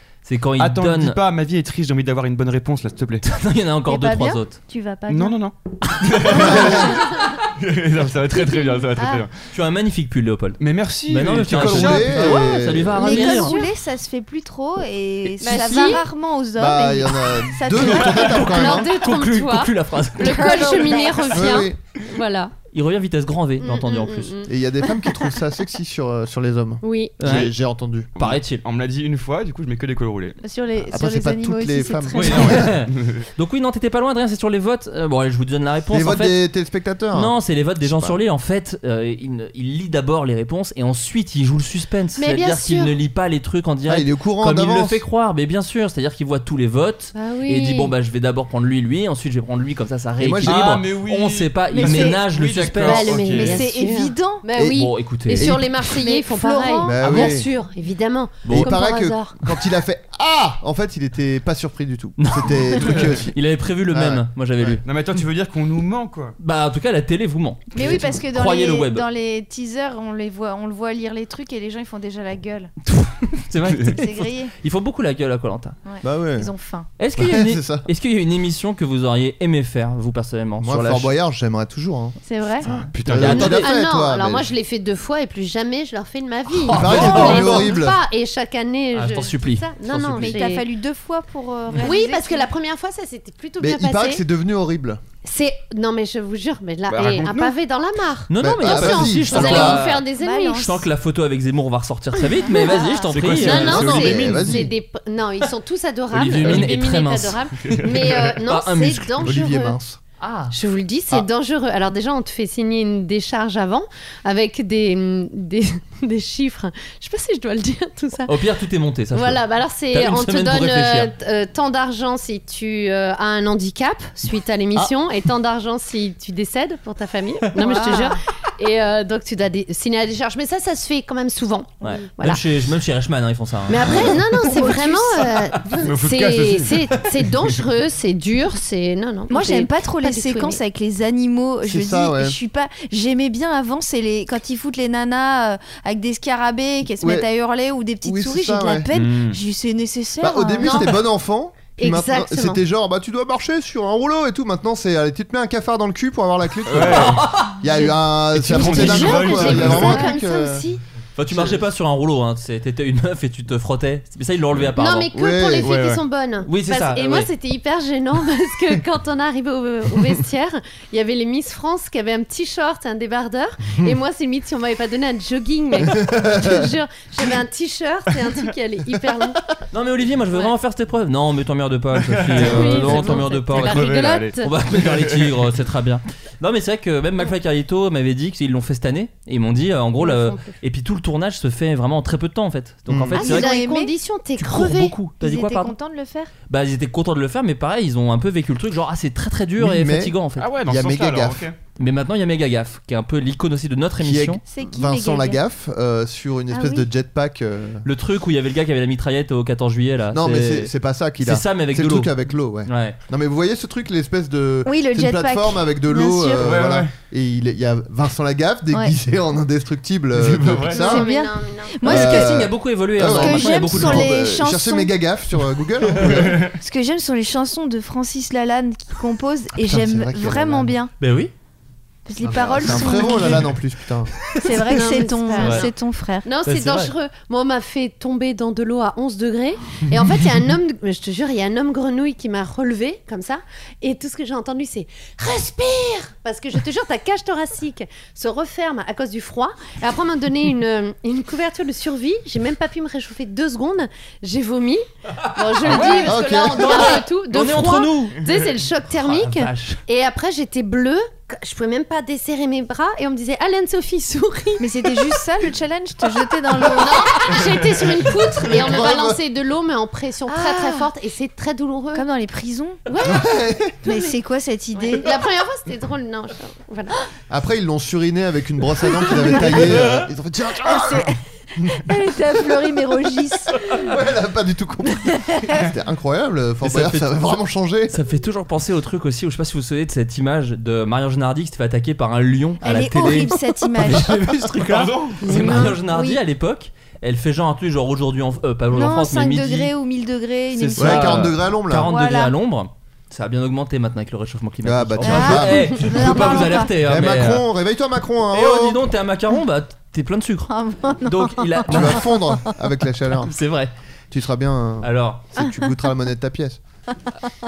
C'est quand il Attends, donne. dis pas, ma vie est triste, j'ai envie d'avoir une bonne réponse là, s'il te plaît. Non, il y en a encore Et deux, pas trois bien autres. Tu vas pas Non, non, bien. non. Non, ça va très très bien, ça va très très bien. Ah. Tu as un magnifique pull, Léopold. Mais merci. euh, Bah non, mais tu putain, colles je- roulé, roulé. et- Ouais, ça lui va à Les ravir. cols roulés, ça se fait plus trop et Bah ça si. va rarement aux hommes. Bah et- il y en a Ça deux te- autour de la table, quand même. Alors, hein. Conclue, détrompe-toi. conclue la phrase. Le col cheminé Oui, revient. oui. Voilà. il revient vitesse grand V, j'ai Mm, entendu mm, en mm, plus. mm. Et il y a des femmes qui trouvent ça sexy sur, euh, sur les hommes. Oui. Ouais. J'ai- J'ai entendu. Paraît-il. On me l'a dit une fois, du coup je mets que des cols roulés. Ah, Sur les, Après, sur Ah, bah, c'est les pas animaux toutes aussi, les c'est femmes. très- Oui, Donc oui, non, t'étais pas loin, Adrien, c'est sur les votes. Euh, bon, allez, je vous donne la réponse. les en votes fait, des téléspectateurs Ah, non, c'est les votes des Je sais gens pas. sur l'île. En fait, euh, il, ne- il lit d'abord les réponses et ensuite il joue le suspense. Mais bien C'est-à-dire qu'il sûr. ne lit pas les trucs en Ah, direct. il est au courant comme il le d'avance. fait croire, mais bien sûr, c'est-à-dire qu'il voit tous les votes Bah oui. et il dit bon bah je vais d'abord prendre lui, lui, ensuite je vais prendre lui comme ça ça Et moi, rééquilibre. j'ai- Ah, mais oui. On sait pas, il Mais c'est- ménage le oui, d'accord. suspense. Bah, le- Ok. mais, mais Bien Mais c'est sûr. hein. évident. Bah oui. Bon, écoutez. et sur les Marseillais, Mais ils font Florent- pareil. Bah Bien oui. sûr, évidemment. Bon, il comme par paraît que hasard. quand il a fait Ah En fait, il était pas surpris du tout. C'était truqué aussi. Il avait prévu le Ah même, moi j'avais Ouais. lu. Non mais attends, tu veux dire qu'on nous ment quoi Bah en tout cas la télé vous ment. Mais oui, parce que dans Croyez les, le web. dans les teasers, on, les voit, on le voit lire les trucs et les gens ils font déjà la gueule. C'est vrai. C'est grillé. Ils font beaucoup la gueule à Colanta. Bah ouais. Ils ont faim. Est-ce qu'il y, a une... Ouais, c'est ça. est-ce qu'il y a une émission que vous auriez aimé faire vous personnellement Moi, sur la Fort ch- Boyard, j'aimerais toujours. hein. C'est vrai Putain, Euh, attendez. tu l'as Ah fait, non, toi, alors mais- moi je l'ai fait deux fois et plus jamais je leur fais de ma vie. paraît que Je c'est les devenu montre horrible. pas, et chaque année Ah, je t'en dis supplie. ça. Je Non, t'en non, supplie. Mais il t'a fallu deux fois pour euh, Oui, réaliser parce que ce- la première fois, ça s'était plutôt Mais bien il paraît que c'est passé. devenu horrible. C'est non, mais je vous jure, mais là, Bah, et un raconte-nous. pavé dans la mare. Non non Bah, mais ah, pas de vas-y, souci, je Vous sens Attends, allez que la- vous faire des ennemis. Balance. Je sens que la photo avec Zemmour va ressortir très vite, mais vas-y, je t'en C'est prie. quoi, c'est- euh, Non, non, Olivier c'est- Mine. c'est Vas-y. des. Non, ils sont tous adorables. Olivier Mine est très Mine mince. adorable. Mais euh, non, Pas un c'est muscle. Olivier dangereux. Mince. Ah. Je vous le dis, c'est Ah. dangereux. Alors déjà, on te fait signer une décharge avant avec des, des, des chiffres. Je sais pas si je dois le dire tout ça. Au pire, tout est monté, ça. je Voilà, bah alors c'est T'as une on te semaine pour donne euh, réfléchir. t- euh, tant d'argent si tu euh, as un handicap suite à l'émission Ah. et tant d'argent si tu décèdes pour ta famille. Non mais je te Wow. jure. Et euh, donc tu dois dé- signer la décharge. Mais ça, ça se fait quand même souvent. peux. Ouais. Voilà. Même chez, même chez Reichmann, hein, ils font ça. hein. Mais après, non, non, c'est vraiment. euh, Mais faut le cache c'est- aussi. c'est c'est dangereux, c'est dur, c'est. Non, non. Moi, j'aime pas trop pas du les tout séquences aimé. avec les animaux. Je C'est ça, dis, ouais. je suis pas. J'aimais bien avant, c'est les quand ils foutent les nanas euh, avec des scarabées et qu'elles se Ouais. mettent à hurler ou des petites Oui, c'est souris. J'ai ça, de la ouais. peine. Hmm. Mm. J'ai dit, c'est nécessaire. Bah, au hein. début, Non. c'était bon enfant. Puis maintenant, Exactement. C'était genre, bah tu dois marcher sur un rouleau et tout. Maintenant, c'est allez, tu te mets un cafard dans le cul pour avoir la clé. quoi. Il y a eu un. Et C'est tu prends apporté des d'un coup, jeux, quoi. j'ai Il y a vu vraiment ça un truc. comme euh, ça aussi. Enfin, tu marchais pas sur un rouleau, hein. c'est- t'étais une meuf et tu te frottais. Mais ça, ils l'ont enlevé apparemment. Non, mais que Ouais, pour les filles ouais, qui ouais. sont bonnes. Oui, c'est Parce- ça, Et moi, ouais. c'était hyper gênant parce que quand on est arrivé au, au vestiaire, il y avait les Miss France qui avaient un petit short, un débardeur. Et moi, c'est mythe si on m'avait pas donné un jogging, mais je te jure, j'avais un t-shirt et un truc qui allait hyper long. Non, mais Olivier, moi je veux Ouais. vraiment faire cette épreuve. Non, mais t'emmerdes pas, Sophie. euh, Oui, non, c'est bon, t'emmerdes c'est- pas. c'est on va la crever, là, rigolote. On va appeler vers les tigres, c'est très bien. Non, mais c'est vrai que même Malfa Carlito m'avait dit qu'ils l'ont fait cette année. Et ils m'ont dit, euh, en gros, Ils le le- font plus. et puis tout le tournage se fait vraiment en très peu de temps en fait. Donc en Mm. fait, Ah, mais c'est vrai que dans les aimé conditions, t'es tu cours crevé. beaucoup. T'as Ils dit quoi, étaient pardon contents de le faire. Bah, ils étaient contents de le faire, mais pareil, ils ont un peu vécu le truc, genre, ah, c'est très très dur Oui, et mais- fatigant en fait. Ah ouais, dans Il y a ce sens-là, méga alors, gaffe. ok. Mais maintenant, il y a Méga Gaffe, qui est un peu l'icône aussi de notre Qui est- émission. C'est qui Vincent les gars Lagaffe euh, sur une Ah espèce de oui. jetpack. euh, Le truc où il y avait le gars qui avait la mitraillette au 14 juillet là. Non, mais c'est- c'est pas ça qu'il Ah, C'est a. ça, mais avec C'est de le l'eau. truc avec l'eau, ouais. Ouais. Non, mais vous voyez ce truc, l'espèce de. Oui, le C'est une jetpack. plateforme avec de Bien l'eau, sûr. euh, Ouais, voilà. ouais. Et il est- il y a Vincent Lagaffe déguisé en indestructible euh, C'est de pas vrai. Pixar. C'est mais bien. non, mais non. Moi, Euh, ce Le que- casting a beaucoup évolué. Ah, hein, ce maintenant, que il y a j'aime beaucoup de sur gens. les- chansons. euh, Cherchez méga gaffe sur euh, Google. on peut- ce que j'aime sont les chansons de Francis Lalanne qui compose et putain, c'est j'aime vrai qu'il y a vraiment Lalanne. bien. Ben oui. Parce que Ah, les paroles C'est un sont. frérot là, là en plus, putain. C'est vrai que Non, c'est mais ton, c'est pas- c'est ton frère. Non, Ça, c'est c'est vrai. dangereux. Moi, on m'a fait tomber dans de l'eau à 11 degrés. Et en fait, il y a un homme, mais je te jure, il y a un homme grenouille qui m'a relevé comme ça. Et tout ce que j'ai entendu, c'est respire Parce que je te jure, ta cage thoracique se referme à cause du froid. Et après, on m'a donné une, euh, une couverture de survie. J'ai même pas pu me réchauffer deux secondes. J'ai vomi. Bon, je le dis, parce Ah, ok. que là, on parle de tout. De on est froid. entre nous. Tu sais, c'est le choc Ah, thermique. et après, j'étais bleue. Je pouvais même pas desserrer mes bras. Et on me disait, Alain Sophie, souris Mais c'était juste ça le challenge, te jeter dans l'eau. J'étais sur une poutre et on me Bravo. balançait de l'eau, mais en pression très Ah. très forte et c'est très douloureux. Comme dans les prisons. Ouais. Mais c'est quoi cette idée La première fois c'était drôle, non. je- Voilà. Après, ils l'ont suriné avec une brosse à dents qu'ils avaient taillée. euh, Ils ont fait tiens, tiens, Elle était à Fleury-Mérogis. ouais, elle a pas du tout compris. C'était incroyable. euh, Fort Mais ça Boyard, fait- ça avait vraiment changé. Ça me fait toujours penser au truc aussi où je sais pas si vous vous souvenez de cette image de Marion Genardi qui s'était fait attaquer par un lion à Elle la est télé. horrible cette image. J'ai vu ce truc là. Pardon C'est Marion Genardi Oui. à l'époque. Elle fait genre un truc genre aujourd'hui en euh, pas aujourd'hui en Non, France 5 mais midi degrés ou 1000 degrés. une C'est émission. Ouais, Ça, 40 degrés à l'ombre là. 40 degrés Voilà. à l'ombre. Ça a bien augmenté maintenant avec le réchauffement climatique. Ah, bah, Enfin, tiens. je- Ah. eh, je Non, peux pas parlons vous pas. alerter. Eh, hein, mais, euh, Macron, réveille-toi Macron. hein, Eh oh, oh. dis donc, t'es un macaron, bah t'es plein de sucre. Ah, bon, non. Donc il a. Tu vas fondre avec la chaleur. C'est vrai. Tu seras bien. euh, Alors, c'est que tu goûteras la monnaie de ta pièce.